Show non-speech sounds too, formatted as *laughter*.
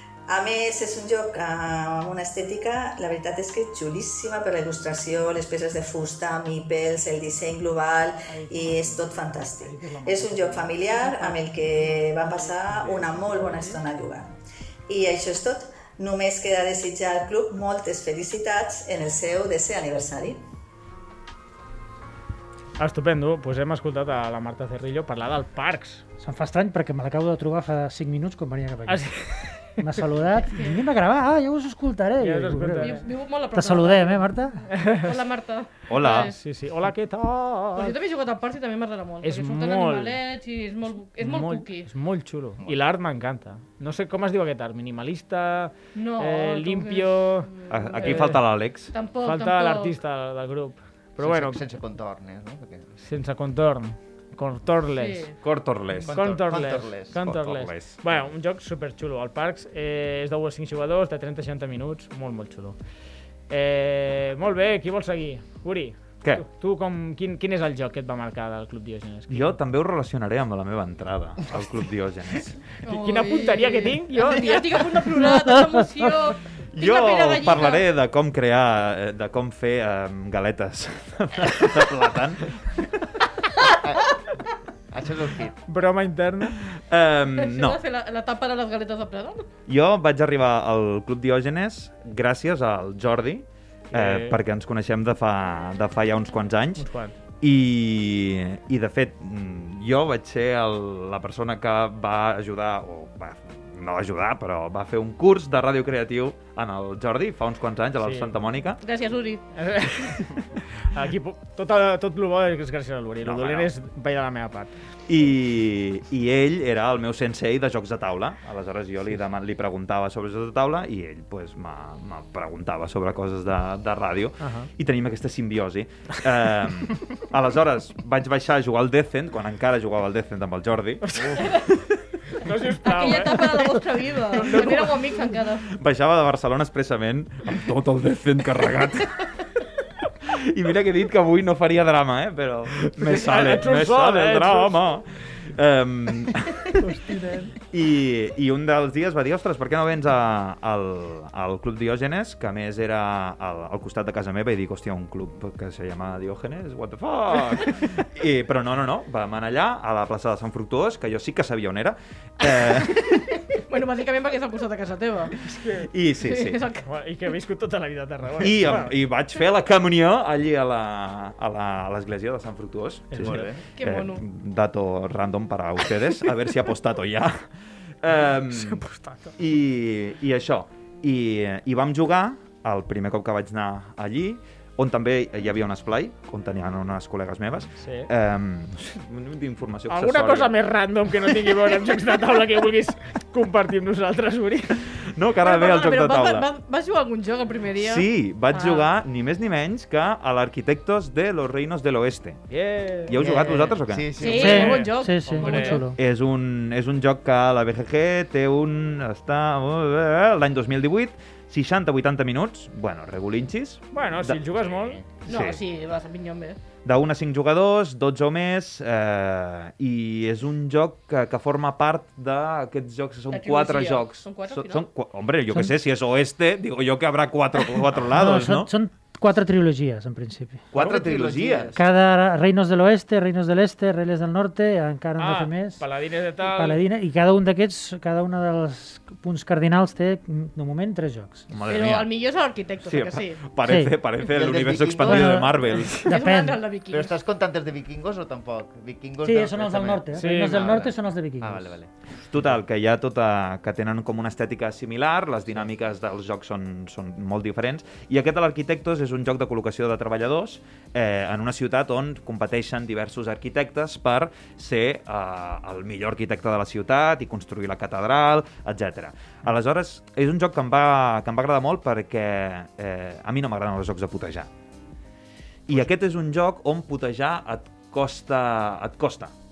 A més, és un joc eh, amb una estètica, la veritat és que xulíssima per la il·lustració, les peces de fusta, mipels, el disseny global, i és tot fantàstic. És un joc familiar amb el que va passar una molt bona estona jugant. I això és tot. Només queda desitjar al club moltes felicitats en el seu desè aniversari. Estupendo, doncs hem escoltat a la Marta Cerrillo parlar del Parcs. Se'm fa estrany perquè me l'acabo de trobar fa 5 minuts quan venia cap Ah, aquí. sí? M'ha saludat. Anem a gravar. Ah, ja us escoltaré. Ja I us dic, escoltaré. "Veure, Viu- Viu molt a prop. Te de saludem, eh, Marta? Marta. Hola, Marta. Hola. Res. Sí, sí. Hola, què Doncs jo tal? també he jugat al parc i també m'agrada molt. És perquè surten molt- animalets i és molt, és molt, cuqui. És molt xulo. I l'art m'encanta. No sé com es diu aquest art, minimalista, No, eh, tu limpio... A- Aquí Eh, falta l'Àlex. Tampoc, Falta tampoc. l'artista del- del grup. Però bueno, sense, sense contornes, no? Perquè... sense contorn. Contornless. Sí. Cortorless. Con- Contorless. Contorless. Contorless. Contorless. Bueno, un joc superxulo. El Parcs eh, és de 1 a 5 jugadors, de 30 a 60 minuts. Molt, molt xulo. Eh, molt bé, qui vol seguir? Uri, Què? tu, tu com, quin, quin és el joc que et va marcar del Club Diògenes? Jo també ho relacionaré amb la meva entrada al Club Diògenes. Qui- Quina punteria que tinc, jo? *laughs* Jo estic a punt de plorar, de tanta emoció. Tinc Jo la pell de gallina. parlaré de com crear, eh, de com fer em, galetes *laughs* de plàtan. Això és el hit. Broma interna. Um, Això no, de fer la, la tapa de les galetes de plàtan? jo vaig arribar al Club Diògenes gràcies al Jordi, eh, Eh. perquè ens coneixem de fa, de fa ja uns quants anys. Uns quants. I, i de fet, mm, jo vaig ser el, la persona que va ajudar, o va, no va ajudar, però va fer un curs de ràdio creatiu en el Jordi fa uns quants anys a la Sí. Santa Mònica. Gràcies, *laughs* Uri. Aquí, po- tot, el- tot el bo és gràcies a l'Uri. No, No, el home, dolent no. és veia de la meva part. I, i ell era el meu sensei de jocs de taula. Aleshores jo li, deman, li preguntava sobre jocs de taula i ell pues, me me preguntava sobre coses de, de ràdio. Uh Ahà. -huh. I tenim aquesta simbiosi. Eh, aleshores vaig baixar a jugar al Decent, quan encara jugava al Decent amb el Jordi. No, sisplau, Aquella etapa de la vostra vida. Quan éreu amics encara. Baixava de Barcelona expressament amb tot el Decent carregat. I mira que he dit que avui no faria drama, eh? *laughs* però me sale, Ets un me sol, sale eh? el Ets un drama. *laughs* Um, i, I un dels dies va dir, ostres, per què no vens a, al, al Club Diògenes, que a més era al, al costat de casa meva, i dic, hòstia, un club que se llama Diògenes, what the fuck? *laughs* I, però no, no, no, vam anar allà, a la plaça de Sant Fructuós, que jo sí que sabia on era, eh, *laughs* Bueno, bàsicament perquè és al costat de casa teva. Sí, I sí, sí. És el que... Bueno, I que he viscut tota la vida a Tarragona. I, Bueno, i vaig fer la comunió allí a la- a la- a l'església de Sant Fructuós. Sí, molt sí. bé. Que mono. dato random para ustedes, a ver si ha apostato ya. *laughs* Um, apostato. I, I això. I, I vam jugar el primer cop que vaig anar allí, on també hi havia un esplai, on tenien unes col·legues meves. Sí. Em, no sé, d'informació Alguna accessòria. cosa més random que no tingui a veure amb jocs de taula que vulguis compartir amb nosaltres, Uri. No, que ara ve el joc de taula. Vas, vas jugar a algun joc el primer dia? Sí, vaig Ah. jugar ni més ni menys que a l'Arquitectos de los Reinos de l'Oeste. Yeah. Hi heu jugat vosaltres o què? Sí, Sí, sí. sí. molt bon joc. Sí, sí, Hombre. molt xulo. És un, és un joc que la BGG té un... està... eh, l'any 2018, 60-80 minuts, bueno, regulinxis, Bueno, si De- el jugues molt... No, Sí. sí, vas a pinyon bé. d'un a cinc jugadors, 12 o més, eh, i és un joc que, que forma part d'aquests jocs, que són La trilogia. quatre jocs. Són quatre al Són- final? són cua- hombre, jo que Són- sé, si és oeste, digo yo que habrá cuatro, cuatro lados, són, ¿no? són quatre trilogies, en principi. Quatre Quatre trilogies. trilogies. Cada Reinos de l'Oeste, Reinos de l'Este, Reinos del Norte, encara no Ah, fer més. paladines de tal... Paladina, i cada un d'aquests, cada un dels punts cardinals té, de moment, tres jocs. Madre Però mía. el millor és l'arquitecte, sí, que sí. Ah. pa- *laughs* Parece, Sí. parece El el del vikingo. universo expandido de Bueno, *laughs* *laughs* Marvel. Depèn. És un de vikings. Però estàs contant els de vikingos o tampoc? Vikingos Sí, del- són els del també. norte. Eh? Sí, Sí, els del vale, norte vale. són els de vikingos. Ah, vale, vale. Total, que hi ha tota... que tenen com una estètica similar, les dinàmiques dels jocs són, són molt diferents, i aquest de l'Arquitectos és un joc de col·locació de treballadors eh, en una ciutat on competeixen diversos arquitectes per ser eh, el millor arquitecte de la ciutat i construir la catedral, etc. Aleshores, és un joc que em va, que em va agradar molt perquè eh, a mi no m'agraden els jocs de putejar. I aquest és un joc on putejar et costa... Et costa.